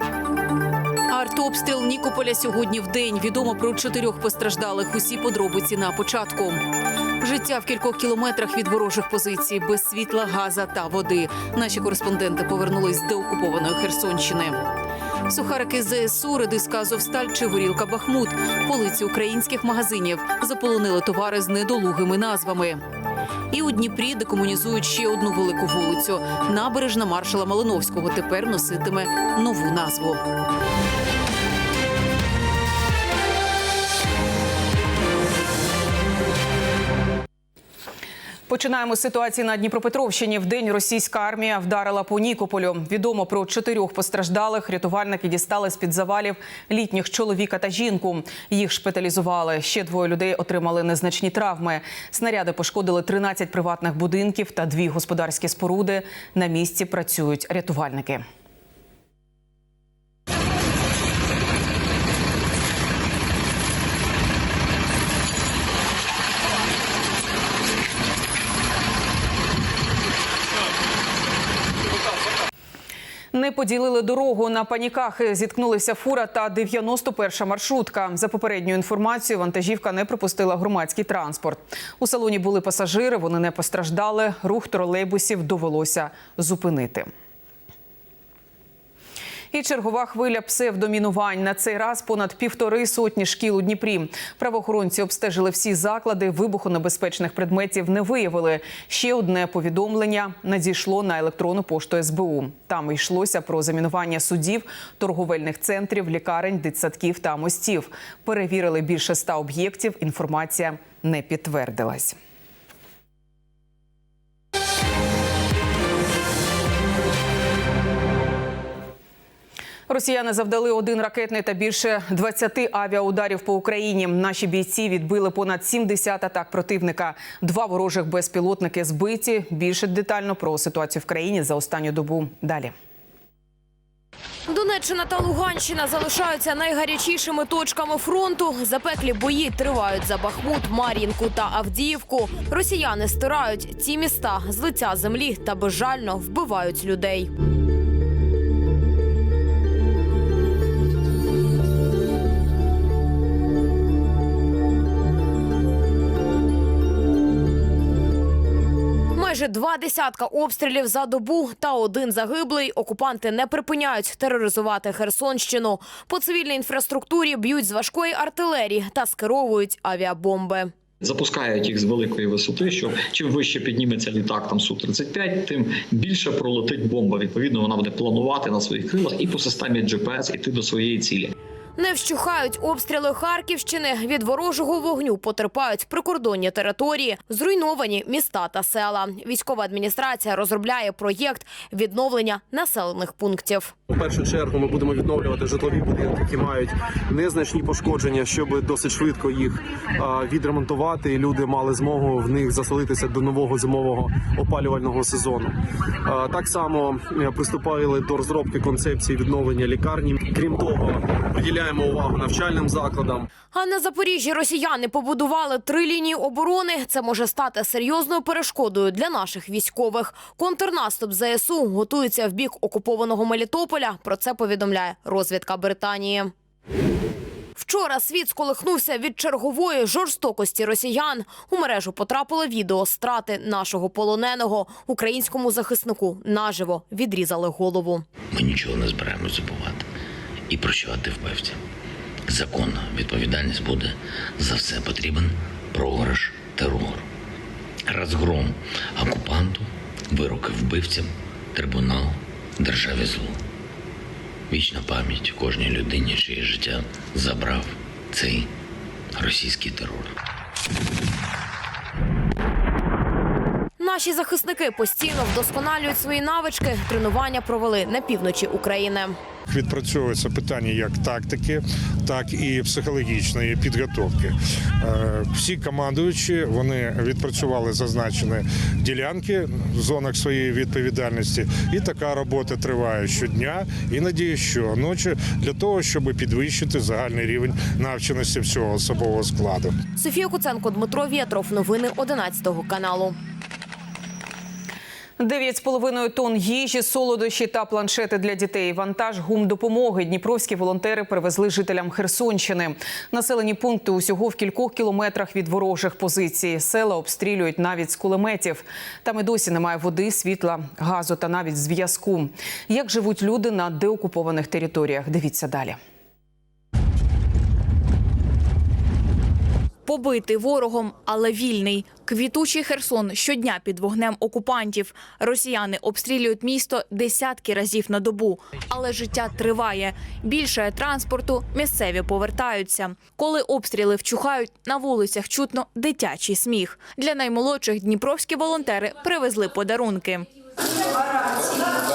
Артобстріл Нікополя сьогодні в день. Відомо про чотирьох постраждалих. Усі подробиці на початку. Життя в кількох кілометрах від ворожих позицій, без світла, газа та води. Наші кореспонденти повернулись до окупованої Херсонщини. Сухарики ЗСУ, редиска Азовсталь чи горілка Бахмут. Полиці українських магазинів заполонили товари з недолугими назвами. І у Дніпрі декомунізують ще одну велику вулицю. Набережна маршала Малиновського тепер носитиме нову назву. Починаємо з ситуації на Дніпропетровщині. В день російська армія вдарила по Нікополю. Відомо про чотирьох постраждалих. Рятувальники дістали з під завалів літніх чоловіка та жінку. Їх шпиталізували. Ще двоє людей отримали незначні травми. Снаряди пошкодили 13 приватних будинків та дві господарські споруди. На місці працюють рятувальники. Не поділили дорогу на паніках. Зіткнулися фура та 91 маршрутка. За попередньою інформацією, вантажівка не пропустила громадський транспорт. У салоні були пасажири. Вони не постраждали. Рух тролейбусів довелося зупинити. І чергова хвиля псевдомінувань. На цей раз понад півтори сотні шкіл у Дніпрі. Правоохоронці обстежили всі заклади. Вибухонебезпечних предметів не виявили. Ще одне повідомлення надійшло на електронну пошту СБУ. Там йшлося про замінування судів, торговельних центрів, лікарень, дитсадків та мостів. Перевірили більше ста об'єктів. Інформація не підтвердилась. Росіяни завдали один ракетний та більше 20 авіаударів по Україні. Наші бійці відбили понад 70 атак противника. Два ворожих безпілотники збиті. Більше детально про ситуацію в країні за останню добу. Далі. Донеччина та Луганщина залишаються найгарячішими точками фронту. Запеклі бої тривають за Бахмут, Мар'їнку та Авдіївку. Росіяни стирають ці міста з лиця землі та безжально вбивають людей. Майже два десятка обстрілів за добу та один загиблий. Окупанти не припиняють тероризувати Херсонщину. По цивільній інфраструктурі б'ють з важкої артилерії та скеровують авіабомби. Запускають їх з великої висоти, що чим вище підніметься літак там су 35 тим більше пролетить бомба. Відповідно, вона буде планувати на своїх крилах і по системі GPS іти до своєї цілі. Не вщухають обстріли Харківщини. Від ворожого вогню потерпають прикордонні території, зруйновані міста та села. Військова адміністрація розробляє проєкт відновлення населених пунктів. У першу чергу ми будемо відновлювати житлові будинки, які мають незначні пошкодження, щоб досить швидко їх відремонтувати. і Люди мали змогу в них заселитися до нового зимового опалювального сезону. Так само е, приступали до розробки концепції відновлення лікарні. Крім того, приділяємо увагу навчальним закладам. А на Запоріжжі росіяни побудували три лінії оборони. Це може стати серйозною перешкодою для наших військових. Контрнаступ ЗСУ готується в бік окупованого Мелітополя. Про це повідомляє розвідка Британії. Вчора світ сколихнувся від чергової жорстокості росіян. У мережу потрапило відео страти нашого полоненого українському захиснику. Наживо відрізали голову. Ми нічого не збираємось забувати і прощувати вбивцям. Законна відповідальність буде за все потрібен програш терору. Розгром окупанту, вироки вбивцям, трибунал, державі злу. Вічна пам'ять кожній людині, чиє життя забрав цей російський терор. Наші захисники постійно вдосконалюють свої навички. Тренування провели на півночі України. відпрацьовується питання як тактики, так і психологічної підготовки. Е, Всі командуючі вони відпрацювали зазначені ділянки в зонах своєї відповідальності, і така робота триває щодня, іноді щоночі для того, щоб підвищити загальний рівень навченості всього особового складу. Софія Куценко, Дмитро Вєтров. Новини 11 каналу. 9,5 тонн їжі, солодощі та планшети для дітей. Вантаж гум допомоги. Дніпровські волонтери привезли жителям Херсонщини. Населені пункти усього в кількох кілометрах від ворожих позицій. Села обстрілюють навіть з кулеметів. Там і досі немає води, світла, газу та навіть зв'язку. Як живуть люди на деокупованих територіях? Дивіться далі. Побитий ворогом, але вільний. Квітучий Херсон щодня під вогнем окупантів. Росіяни обстрілюють місто десятки разів на добу. Але життя триває. Більше транспорту місцеві повертаються. Коли обстріли вчухають, на вулицях чутно дитячий сміх. Для наймолодших дніпровські волонтери привезли подарунки.